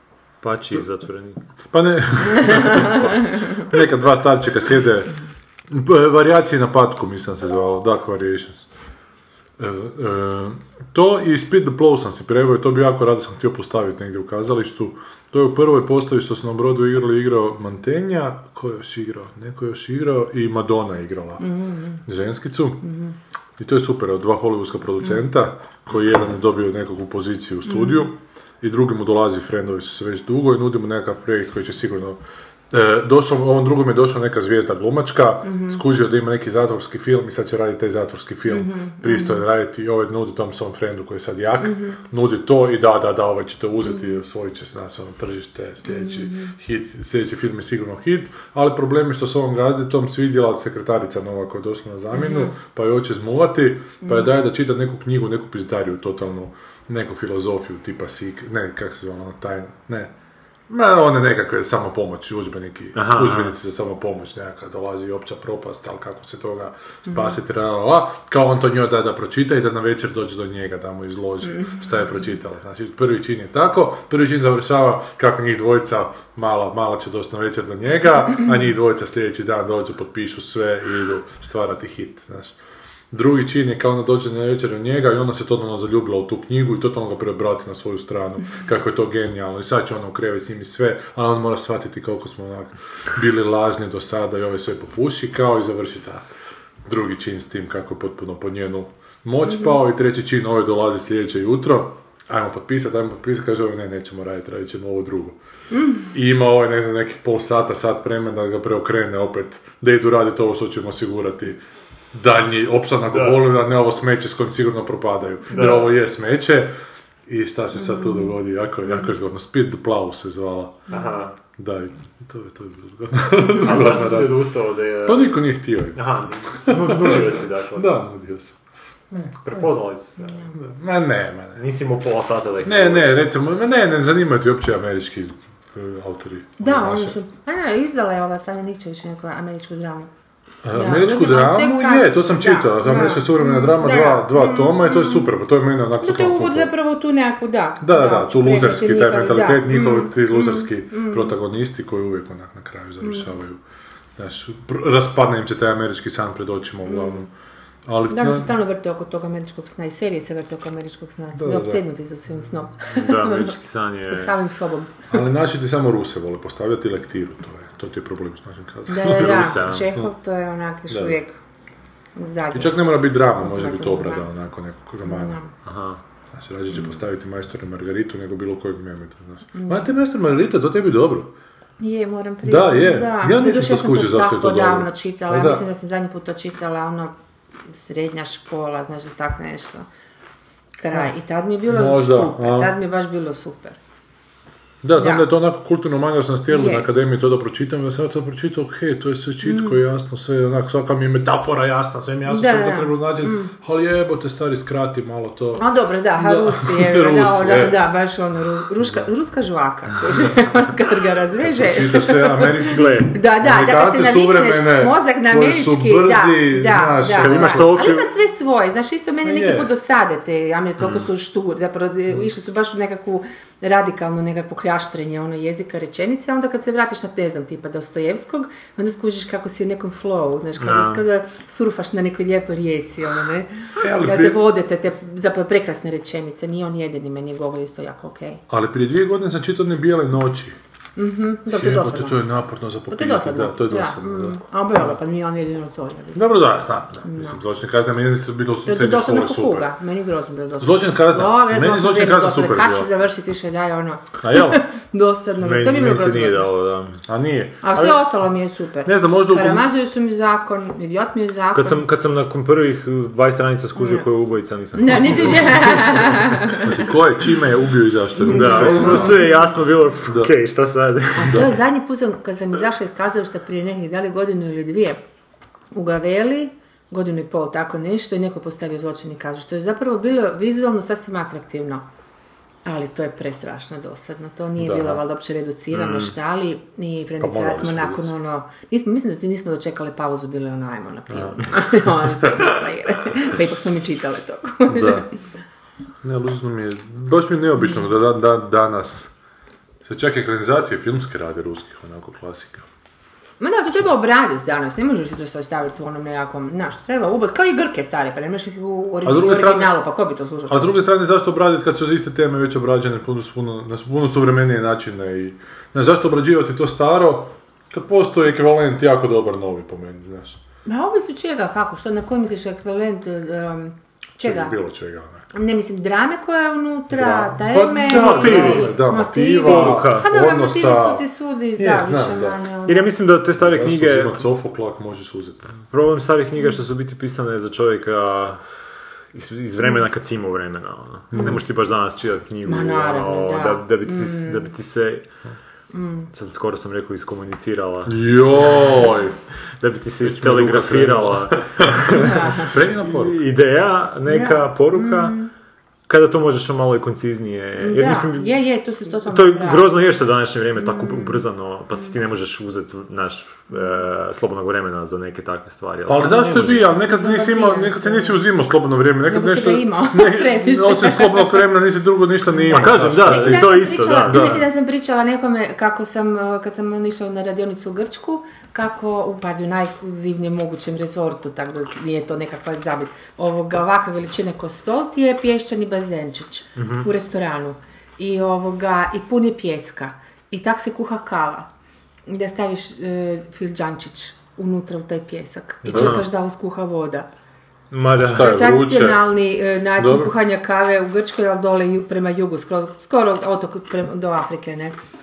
Pači i zatvorenik. Pa ne... Neka dva starčeka sjede... B- Variacije na patku, mislim se zvalo. Dark Variations. E, e, to i Speed the Plow sam si preveo i to bi jako rado sam htio postaviti negdje u kazalištu. To je u prvoj postavi što su na Brodu igrali igrao Mantenja, ko je još igrao? Neko je još igrao i Madonna je igrala ženskicu. I to je super, od dva hollywoodska producenta, koji jedan je dobio nekakvu poziciju u studiju i drugi mu dolazi, friendovi su se već dugo i nudi mu nekakav projekt koji će sigurno E, došao, ovom drugom je došla neka zvijezda glumačka, skužio da ima neki zatvorski film i sad će raditi taj zatvorski film. Pristo je raditi i ovaj nudi tom svom friendu koji je sad jak, nudi to i da, da, da, ovaj će to uzeti i osvojit će se na svoje tržište, sljedeći hit, sljedeći film je sigurno hit, ali problem je što s ovom gazdi tom svidjela sekretarica nova koja je došla na zamjenu, pa je hoće zmuvati, pa je daje da čita neku knjigu, neku pizdariju totalnu, neku filozofiju tipa Sik, ne, kak se zvala ona tajna, ne, Ma, one nekakve samopomoći, udžbeniki, udžbenici za samopomoć, nekakva dolazi opća propast, ali kako se toga spasiti, la, la, la. kao on to njoj da, da pročita i da na večer dođe do njega, da mu izloži šta je pročitala. Znači, prvi čin je tako, prvi čin završava kako njih dvojica, mala, mala će doći na večer do njega, a njih dvojica sljedeći dan dođu, potpišu sve i idu stvarati hit, znaš. Drugi čin je kao ona dođe na večer do njega i ona se totalno zaljubila u tu knjigu i totalno ga preobrati na svoju stranu. Kako je to genijalno. I sad će ona u krevet s njim i sve, ali on mora shvatiti koliko smo onak bili lažni do sada i ove sve popuši kao i završi ta drugi čin s tim kako je potpuno pod njenu moć pao i treći čin ovaj dolazi sljedeće jutro. Ajmo potpisati, ajmo potpisati, kaže ovaj ne, nećemo raditi, radit ćemo ovo drugo. I ima ovaj, ne znam, nekih pol sata, sat vremena da ga preokrene opet, da idu raditi ovo što ćemo osigurati daljnji opstanak u bolu, da ne ovo smeće s kojim sigurno propadaju. Jer ovo je smeće i šta se sad tu dogodi, jako, jako je zgodno. Speed the plow se zvala. Aha. Da, i to je, to je bilo zgodno. A Zgodno, Pa zašto da. si odustao da je... Pa niko nije htio. Aha, nudio si dakle. Da, nudio sam. Prepoznali su se. Ma ne, ma ne. Nisi imao pola sata da ih Ne, ne, recimo, ma ne, ne zanimaju ti uopće američki e, autori. Ono Da, naše. oni su, a ne, izdala je ova Sanja Nikčević neku američku dramu. E, Da, Američku međutim, ali dramu, tek kasnije, je, to sam da, čitao, da. američka suvremena drama, Da. dva, dva toma i to je super, pa to je meni onako... Zato je kao uvod poput- zapravo tu nekakvu, da. Da, da, da, tu prekršaj luzerski taj njihovi, mentalitet, da. Mm, njihovi ti luzerski protagonisti koji uvijek onak na kraju završavaju. Znaš, pr- raspadne im se taj američki san pred očima uglavnom. Ali, Mm. Da, mi se na- stalno vrte oko tog američkog sna i serije se vrte oko američkog sna. da, da. E. Da, obsednuti su svim snom. Da, američki san je... Pod samim sobom. ali naši ti samo Ruse vole postavljati lektiru, to je, to ti je problem s našim Da, kazalištem. E, da, Rusa. da. Čehov to je onak još Da. uvijek zadnji. I čak ne mora biti drama, može Dakle, biti obrada da. onako nekog romana. Znači, rađe će postaviti majstora Margaritu nego bilo kojeg memeta, znaš. Mm. Ma te majstor Margarita, to tebi dobro. Je, moram priznati. je. Ja nisam Doduše, to skužio zašto je to tako dobro. davno čitala, Pa ja da. mislim da sam zadnji put to čitala, ono, srednja škola, znaš da tako nešto. Kraj. I tad mi je bilo Ja. Možda, super, a. tad mi je baš bilo super. Da, znam Da. da je to onako kulturno manje, da sam stjerali Je. na akademiji to da pročitam, da sam ja to pročitao, okej, to je sve čitko, jasno, sve, onak, svaka mi je metafora jasna, sve mi je jasno, Mm. Da, da, da, da da. Mm. treba značiti, ali jebote, stari, skrati malo to. A dobro, da, ha, Da. Rusi, je, da, Rus, ono, je. da, baš ono, ru- ruška, ruska žvaka, kaže, kad ga razveže. Čitaš te Amerike, gle, Da, da, da, kad se Amerikance navikneš suvremene, mozak na koji su američki, brzi, da, da, znaš, da, kad da. imaš toliko- ali ima sve svoje, znaš, isto meni Ma neki je. Mm. put dosade te, ja mi je toliko su štur, zapravo, išli su e, baš u nekakvu radikalno nekakvo kljaštrenje ono jezika rečenice, a onda kad se vratiš na, ne znam, tipa Dostojevskog, onda skužiš kako si u nekom flow, znaš, kada, kada surfaš na nekoj lijepoj rijeci, ono, ne? E, ali Da te prije- vodete, te zapravo prekrasne rečenice, nije on jedini, meni je govor isto jako okej. Ali prije dvije godine sam čitao ne bijele noći. Dobro, Jebote, dosadno. to je naporno za Pa to je popisati. dosadno. Da, to je Da, dosadno, da. mm. A bojala, pa nije on jedino to. je li? Dobro, da, znam, da. Mislim, zločne kazne, meni je bilo To u je srednjoj školi dosadno ko super. kuga. Meni je grozno bilo dosadno. Zločin kazna. O, ja sam Meni osobno zločin bila kazna dosadna. super Kad bio. će završiti više dalje, ono, A jel? dosadno. mi je. to mi Meni, je bilo meni se grozno. nije dalo, da. A nije. A Ali- sve ostalo mi je super. Ne znam, možda u- Karamazuju su mi zakon, idiot mi je zakon. Kad sam, kad sam nakon prvih 20 stranica skužio koji je ubojica, nisam... Ne, nisi že... Znači, ko je, čime je ubio i zašto je ubio. Da, Sve sam ovo znao. sve je jasno bilo, okej, šta sad? To je zadnji put sam- kad sam izašla iz kazališta prije nekih, da li godinu ili dvije, u Gaveli, godinu i pol, tako nešto, i neko postavio zločini kazalište. To je zapravo bilo vizualno sasvim atraktivno. Ali to je prestrašno dosadno, to nije bilo valjda uopće reducirano šta, ali i Mm. Pa Frendica morali ja smo su nakon ono, nismo, mislim da ti nismo dočekali pauzu, bilo je ono ajmo na pivu. ono se smisla pa ipak smo mi čitali to. Da. Ne, lucidno mi je, baš mi je neobično da, da, da danas Mm. se čak ekranizacije filmske rade ruskih, onako klasika. Ma da, to treba obraditi danas, ne možeš ti to sad staviti u onom nekakvom, znaš, treba uboz, kao i Grke stare, pa nemaš ih u ori- A s druge strane- originalu, pa ko bi to slušao? A s druge strane, zašto obraditi kad su iste teme već obrađene puno, s puno, na s- puno suvremenije načine i... Znaš, zašto obrađivati to staro, kad postoji ekvivalent jako dobar novi po meni, znaš. Ma ovisno čega, kako, što, na koji misliš ekvivalent, um, čega? Bilo čega, ne. Ne mislim, drame koja je unutra, Da. tajme, Pa da, motivi, da, motivi. motiva, Pa dobro, motivi odnosa. su ti sudi, Je, da, znam, više da. manje, ono. Jer ja mislim da te stare Zašto knjige, uzimat sofoklak možeš uzeti? problem starih knjiga je što su biti pisane za čovjeka iz, iz vremena kad si imao vremena. Ono. Ne možeš ti baš danas čitati knjigu, Ma naravno, ono, Mm. da. Mm. da, da, bi ti, se- da bi ti se, sad skoro sam rekao, iskomunicirala, Mm. Joj! da bi ti se Već mi je ruka telegrafirala Predivna poruka. ideja, neka poruka, kada to možeš malo i konciznije. Jer Mm. Da, mislim, je, je, to se totalno To je pravi. grozno je što je današnje vrijeme tako ubrzano, pa si ti ne možeš uzeti naš e, slobodnog vremena za neke takve stvari. Pa ali zašto je ne možeš. bio? Nekad, nisi imao, Slobodan nekad se bio. nisi uzimao slobodno vrijeme. Nekad Nego si nešto, ga imao, ne- previše. osim slobodnog vremena nisi drugo ništa ni imao. Pa kažem, da, Neki dan i to sam isto, pričala- da. da. Neki dan sam pričala nekome kako sam, eh, kad sam ono išla na radionicu u Grčku, kako upazi u najekskluzivnijem mogućem rezortu, tako da nije to nekakva zabit. Ovoga, ovakve veličine ko stol ti je pješčani bazenčić Mhm. u restoranu. I, ovoga, I pun je pjeska. I tak se kuha kava. I Da staviš e, filđančić unutra u taj pjesak. I čekaš da uskuha voda. Ma da. Šta Ono je vruće? Tradicionalni e, način Dobro. kuhanja kave u Grčkoj, ali dole ju- prema jugu, skoro, skoro otok prema- do Afrike, ne?